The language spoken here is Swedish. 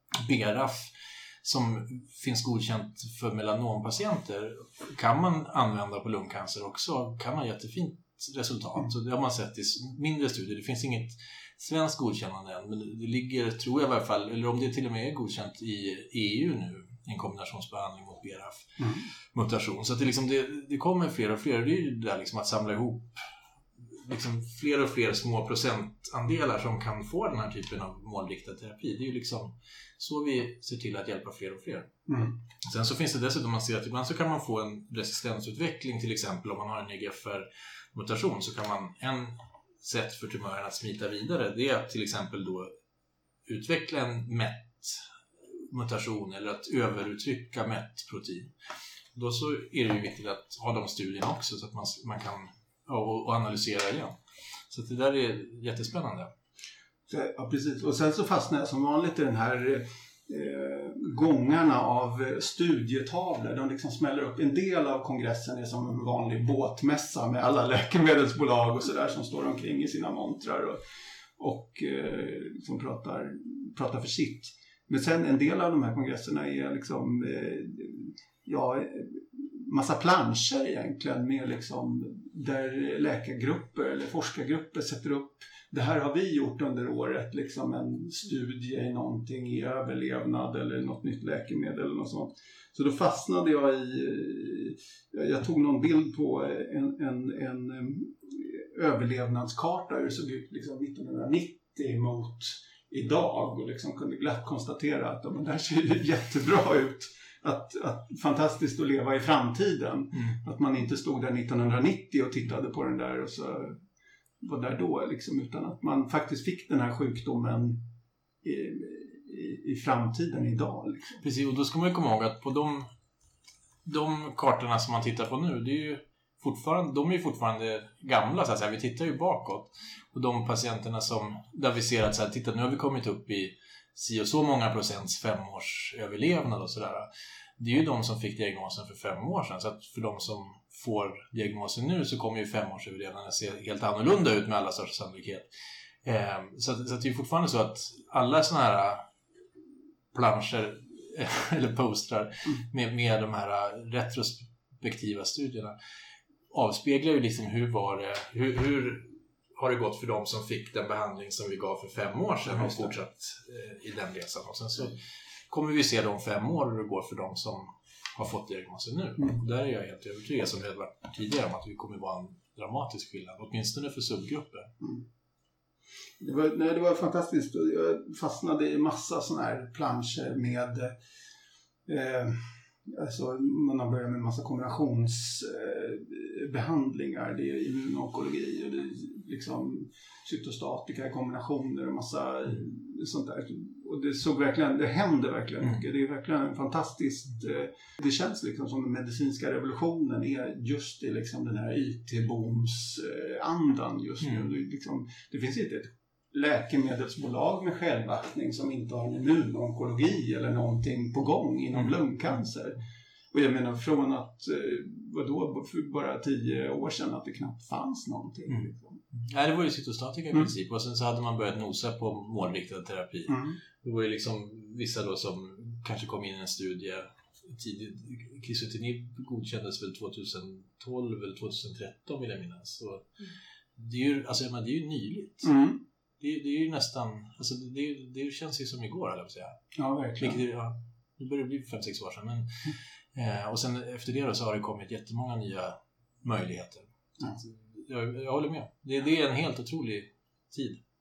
BRAF som finns godkänt för melanompatienter kan man använda på lungcancer också, kan ha jättefint resultat. Så det har man sett i mindre studier. Det finns inget svenskt godkännande än, men det ligger, tror jag i alla fall, eller om det till och med är godkänt i EU nu, en kombinationsbehandling mot BRAF-mutation. Mm. Så att det, liksom, det, det, kommer fler och fler. Det är ju det där liksom att samla ihop liksom fler och fler små procentandelar som kan få den här typen av målriktad terapi. Det är ju liksom så vi ser till att hjälpa fler och fler. Mm. Sen så finns det dessutom, man ser att ibland så kan man få en resistensutveckling till exempel om man har en EGFR-mutation så kan man, en sätt för tumören att smita vidare det är att till exempel då utveckla en mätt mutation eller att överuttrycka mätt protein. Då så är det ju viktigt att ha de studierna också så att man, man kan och, och analysera igen. Så det där är jättespännande. Ja, precis. Och sen så fastnar jag som vanligt i den här Eh, gångarna av eh, studietavlor. De liksom smäller upp. En del av kongressen är som en vanlig båtmässa med alla läkemedelsbolag och sådär som står omkring i sina montrar och, och eh, som pratar, pratar för sitt. Men sen en del av de här kongresserna är liksom eh, ja, eh, massa planscher egentligen med liksom där läkargrupper eller forskargrupper sätter upp det här har vi gjort under året, liksom en studie i någonting i överlevnad eller något nytt läkemedel eller något sånt. Så då fastnade jag i, jag tog någon bild på en, en, en överlevnadskarta hur det såg ut liksom 1990 mot idag och liksom kunde glatt konstatera att men det här ser ju jättebra ut att, att fantastiskt att leva i framtiden. Mm. Att man inte stod där 1990 och tittade på den där och så var där då liksom, utan att man faktiskt fick den här sjukdomen i, i, i framtiden idag. Liksom. Precis, och då ska man ju komma ihåg att på de, de kartorna som man tittar på nu, det är ju fortfarande, de är ju fortfarande gamla så att säga. Vi tittar ju bakåt. Och de patienterna som, där vi ser att så här, titta nu har vi kommit upp i si och så många procents femårsöverlevnad och sådär. Det är ju de som fick diagnosen för fem år sedan. Så att för de som får diagnosen nu så kommer ju femårsöverlevnaden se helt annorlunda ut med alla största sannolikhet. Eh, så, så det är fortfarande så att alla sådana här planscher eller postrar mm. med, med de här retrospektiva studierna avspeglar ju liksom hur var det, hur, hur har det gått för de som fick den behandling som vi gav för fem år sedan och fortsatt eh, i den resan. Och sen så kommer vi se de fem år hur det går för de som har fått diagnosen nu. Mm. Där är jag helt övertygad, som har varit tidigare, om att vi kommer vara en dramatisk skillnad, åtminstone för subgrupper. Mm. Det var, nej, det var fantastiskt. Jag fastnade i massa sådana här planscher med eh, Alltså, man har börjat med massa kombinationsbehandlingar. Eh, det är immunonkologi och det är liksom cytostatika i kombinationer och massa sånt där. Och det såg verkligen, det händer verkligen mm. mycket. Det är verkligen fantastiskt. Eh, det känns liksom som den medicinska revolutionen är just i liksom den här IT-booms-andan just nu. Mm. Det, liksom, det finns inte ett läkemedelsbolag med självaktning som inte har en immunonkologi eller någonting på gång inom Mm. lungcancer. Och jag menar från att, eh, vadå, för bara tio år sedan att det knappt fanns någonting. Mm. Liksom. Nej, det var ju cytostatika i Mm. princip och sen så hade man börjat nosa på målriktad terapi. Mm. Det var ju liksom vissa då som kanske kom in i en studie tidigt. Krisotinib godkändes väl 2012 eller 2013 vill jag minnas. Så det, är ju, alltså, jag det är ju nyligt. Mm. Det, är- det är ju nästan, alltså, det, det, det känns ju som igår, eller säga. Ja, verkligen. Vilket, är- ja, det börjar bli 5-6 år sedan. Men, eh, och sen efter det då så har det kommit jättemånga nya möjligheter. Att, jag, jag håller med. Det, det är en helt otrolig tid.